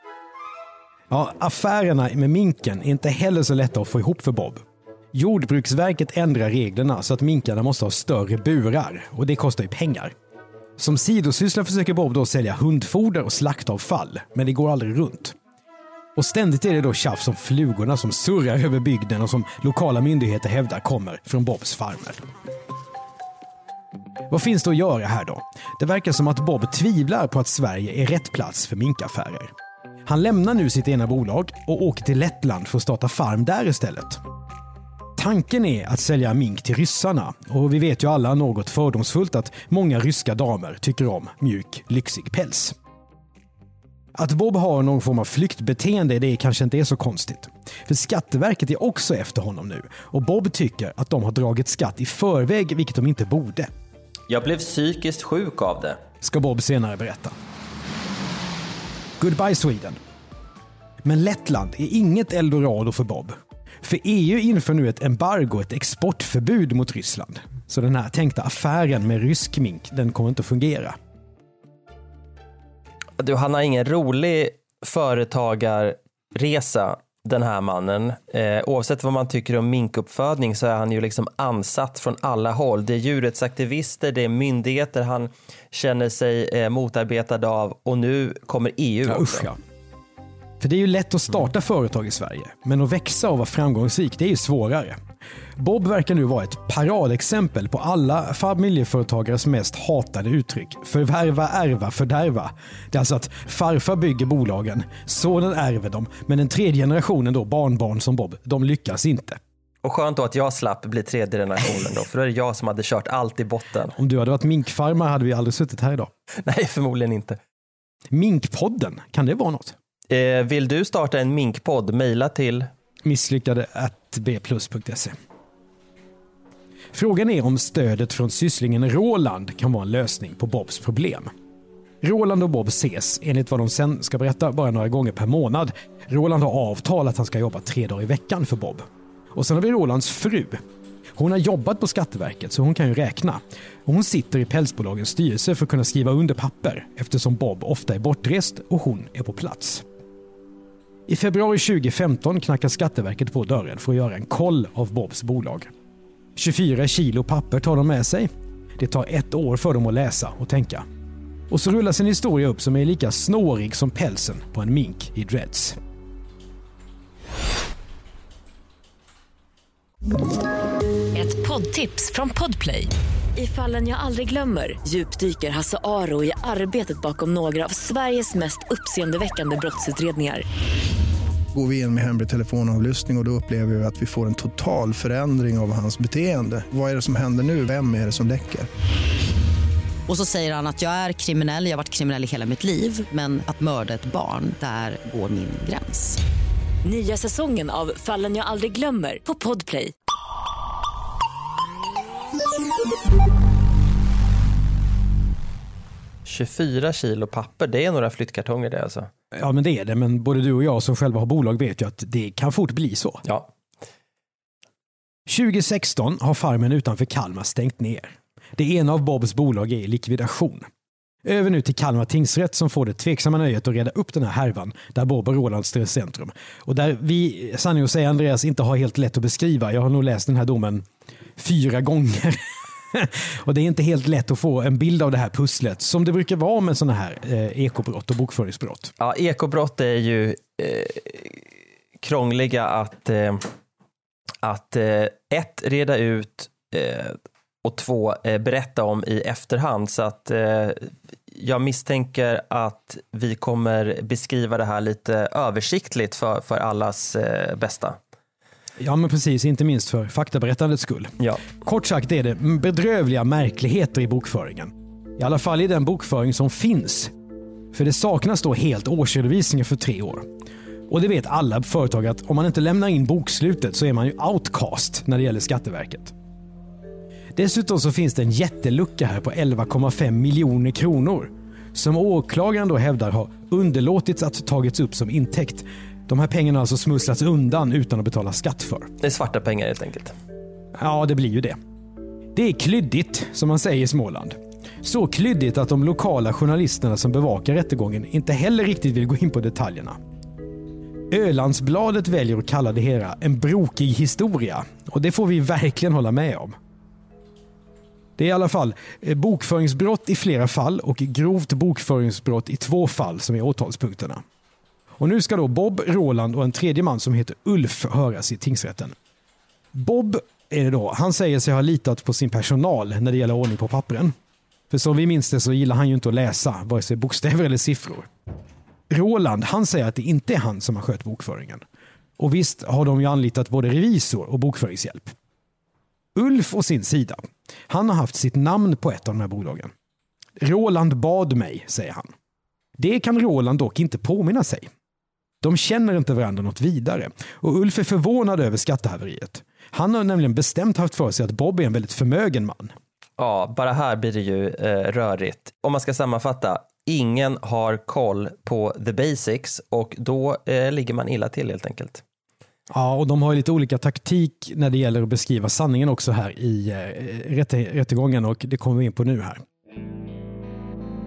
Ja, affärerna med minken är inte heller så lätta att få ihop för Bob. Jordbruksverket ändrar reglerna så att minkarna måste ha större burar och det kostar ju pengar. Som sidosyssla försöker Bob då sälja hundfoder och slaktavfall, men det går aldrig runt. Och ständigt är det då tjafs om flugorna som surrar över bygden och som lokala myndigheter hävdar kommer från Bobs farmer. Vad finns det att göra här då? Det verkar som att Bob tvivlar på att Sverige är rätt plats för minkaffärer. Han lämnar nu sitt ena bolag och åker till Lettland för att starta farm där istället. Tanken är att sälja mink till ryssarna och vi vet ju alla något fördomsfullt att många ryska damer tycker om mjuk, lyxig päls. Att Bob har någon form av flyktbeteende det kanske inte är så konstigt. För Skatteverket är också efter honom nu och Bob tycker att de har dragit skatt i förväg, vilket de inte borde. Jag blev psykiskt sjuk av det. Ska Bob senare berätta. Goodbye Sweden. Men Lettland är inget eldorado för Bob. För EU inför nu ett embargo, ett exportförbud mot Ryssland. Så den här tänkta affären med rysk mink, den kommer inte att fungera. Du, han har ingen rolig företagarresa den här mannen. Eh, oavsett vad man tycker om minkuppfödning så är han ju liksom ansatt från alla håll. Det är djurrättsaktivister, det är myndigheter han känner sig eh, motarbetad av och nu kommer EU ja, också. Usch, ja. För det är ju lätt att starta företag i Sverige, men att växa och vara framgångsrik det är ju svårare. Bob verkar nu vara ett paradexempel på alla familjeföretagares mest hatade uttryck. Förvärva, ärva, fördärva. Det är alltså att farfar bygger bolagen, sonen ärver dem, men den tredje generationen då, barnbarn som Bob, de lyckas inte. Och skönt då att jag slapp bli tredje generationen då, för då är det jag som hade kört allt i botten. Om du hade varit minkfarmare hade vi aldrig suttit här idag. Nej, förmodligen inte. Minkpodden, kan det vara något? Eh, vill du starta en minkpodd, mejla till Misslyckade at bplus.se. Frågan är om stödet från sysslingen Roland kan vara en lösning på Bobs problem. Roland och Bob ses, enligt vad de sen ska berätta, bara några gånger per månad. Roland har avtal att han ska jobba tre dagar i veckan för Bob. Och sen har vi Rolands fru. Hon har jobbat på Skatteverket så hon kan ju räkna. Hon sitter i pälsbolagens styrelse för att kunna skriva under papper eftersom Bob ofta är bortrest och hon är på plats. I februari 2015 knackar Skatteverket på dörren för att göra en koll av Bobs bolag. 24 kilo papper tar de med sig. Det tar ett år för dem att läsa och tänka. Och så rullas en historia upp som är lika snårig som pälsen på en mink i dreads. Ett poddtips från Podplay. I fallen jag aldrig glömmer djupdyker Hasse Aro i arbetet bakom några av Sveriges mest uppseendeväckande brottsutredningar. Går vi in med hemlig telefonavlyssning och, och då upplever vi att vi får en total förändring av hans beteende. Vad är det som händer nu? Vem är det som läcker? Och så säger han att jag är kriminell, jag har varit kriminell i hela mitt liv men att mörda ett barn, där går min gräns. Nya säsongen av Fallen jag aldrig glömmer på Podplay. ...24 kilo papper, det är några flyttkartonger det alltså. Ja, men det är det. Men både du och jag som själva har bolag vet ju att det kan fort bli så. Ja. 2016 har farmen utanför Kalmar stängt ner. Det ena av Bobs bolag är i likvidation. Över nu till Kalmar tingsrätt som får det tveksamma nöjet att reda upp den här härvan där Bob och Roland står i centrum. Och där vi, sanning att säga Andreas, inte har helt lätt att beskriva. Jag har nog läst den här domen fyra gånger. och det är inte helt lätt att få en bild av det här pusslet som det brukar vara med sådana här eh, ekobrott och bokföringsbrott. Ja, ekobrott är ju eh, krångliga att, eh, att eh, ett, reda ut eh, och två, eh, berätta om i efterhand. Så att eh, jag misstänker att vi kommer beskriva det här lite översiktligt för, för allas eh, bästa. Ja, men precis. Inte minst för faktaberättandets skull. Ja. Kort sagt är det bedrövliga märkligheter i bokföringen. I alla fall i den bokföring som finns. För det saknas då helt årsredovisningar för tre år. Och det vet alla företag att om man inte lämnar in bokslutet så är man ju outcast när det gäller Skatteverket. Dessutom så finns det en jättelucka här på 11,5 miljoner kronor som åklagaren då hävdar har underlåtits att tagits upp som intäkt. De här pengarna har alltså smusslats undan utan att betala skatt för. Det är svarta pengar helt enkelt. Ja, det blir ju det. Det är klyddigt, som man säger i Småland. Så klyddigt att de lokala journalisterna som bevakar rättegången inte heller riktigt vill gå in på detaljerna. Ölandsbladet väljer att kalla det hela en brokig historia och det får vi verkligen hålla med om. Det är i alla fall eh, bokföringsbrott i flera fall och grovt bokföringsbrott i två fall som är åtalspunkterna. Och nu ska då Bob, Roland och en tredje man som heter Ulf höras i tingsrätten. Bob är det då. Han säger sig ha litat på sin personal när det gäller ordning på pappren. För som vi minns det så gillar han ju inte att läsa vare sig bokstäver eller siffror. Roland, han säger att det inte är han som har skött bokföringen. Och visst har de ju anlitat både revisor och bokföringshjälp. Ulf å sin sida, han har haft sitt namn på ett av de här bolagen. Roland bad mig, säger han. Det kan Roland dock inte påminna sig. De känner inte varandra något vidare och Ulf är förvånad över skattehaveriet. Han har nämligen bestämt haft för sig att Bob är en väldigt förmögen man. Ja, bara här blir det ju eh, rörigt. Om man ska sammanfatta, ingen har koll på the basics och då eh, ligger man illa till helt enkelt. Ja, och de har lite olika taktik när det gäller att beskriva sanningen också här i eh, rätte, rättegången och det kommer vi in på nu här.